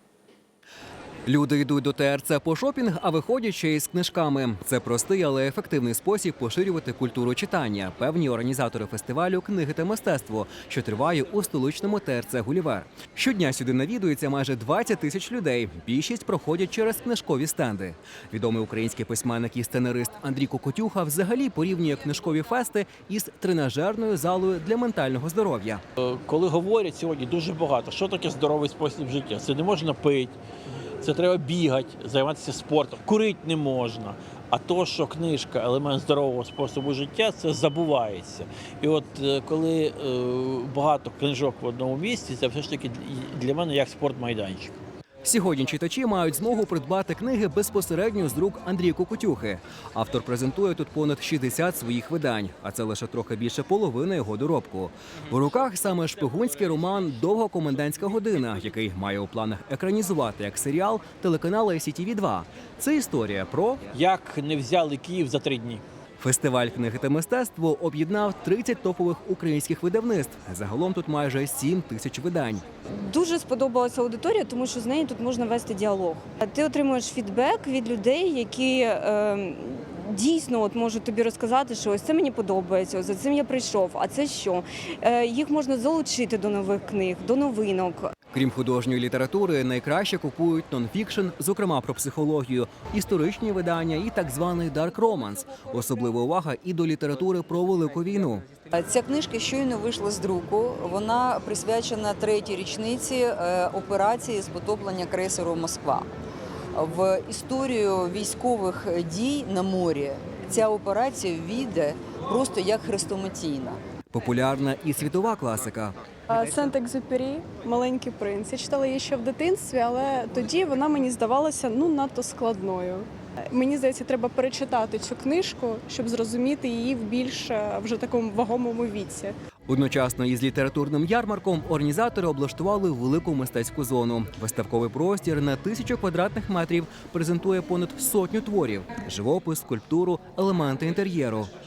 Люди йдуть до ТРЦ по шопінг, а виходять ще й з книжками. Це простий, але ефективний спосіб поширювати культуру читання. Певні організатори фестивалю книги та мистецтво, що триває у столичному ТРЦ Гулівер. Щодня сюди навідується майже 20 тисяч людей. Більшість проходять через книжкові стенди. Відомий український письменник і сценарист Андрій Кокотюха взагалі порівнює книжкові фести із тренажерною залою для ментального здоров'я. Е, Коли говорять сьогодні дуже багато, що таке здоровий спосіб життя? Це не можна пити, це треба бігати, займатися спортом, курити не можна. А то, що книжка елемент здорового способу життя, це забувається. І от е, коли е, багато книжок в одному місці, це все ж таки для мене як спортмайданчик. Сьогодні читачі мають змогу придбати книги безпосередньо з рук Андрія Кукутюхи. Автор презентує тут понад 60 своїх видань, а це лише трохи більше половини його доробку. У руках саме шпигунський роман Довга комендантська година, який має у планах екранізувати як серіал телеканалу ICTV 2 Це історія про Як не взяли Київ за три дні. Фестиваль книги та мистецтво об'єднав 30 топових українських видавництв. Загалом тут майже 7 тисяч видань. Дуже сподобалася аудиторія, тому що з нею тут можна вести діалог. Ти отримуєш фідбек від людей, які е, дійсно от можуть тобі розказати, що ось це мені подобається, за цим я прийшов. А це що? Е, їх можна залучити до нових книг, до новинок. Крім художньої літератури, найкраще купують нонфікшн, зокрема про психологію, історичні видання і так званий дарк романс. Особлива увага і до літератури про велику війну. Ця книжка щойно вийшла з друку. Вона присвячена третій річниці е, операції з потоплення крейсеру Москва. В історію військових дій на морі ця операція війде просто як хрестоматійна. Популярна і світова класика. Сент-Екзюпері, маленький принц. Я читала її ще в дитинстві, але тоді вона мені здавалася ну надто складною. Мені здається, треба перечитати цю книжку, щоб зрозуміти її в більш е, вже такому вагомому віці. Одночасно із літературним ярмарком організатори облаштували велику мистецьку зону. Виставковий простір на тисячу квадратних метрів презентує понад сотню творів: живопис, скульптуру, елементи інтер'єру.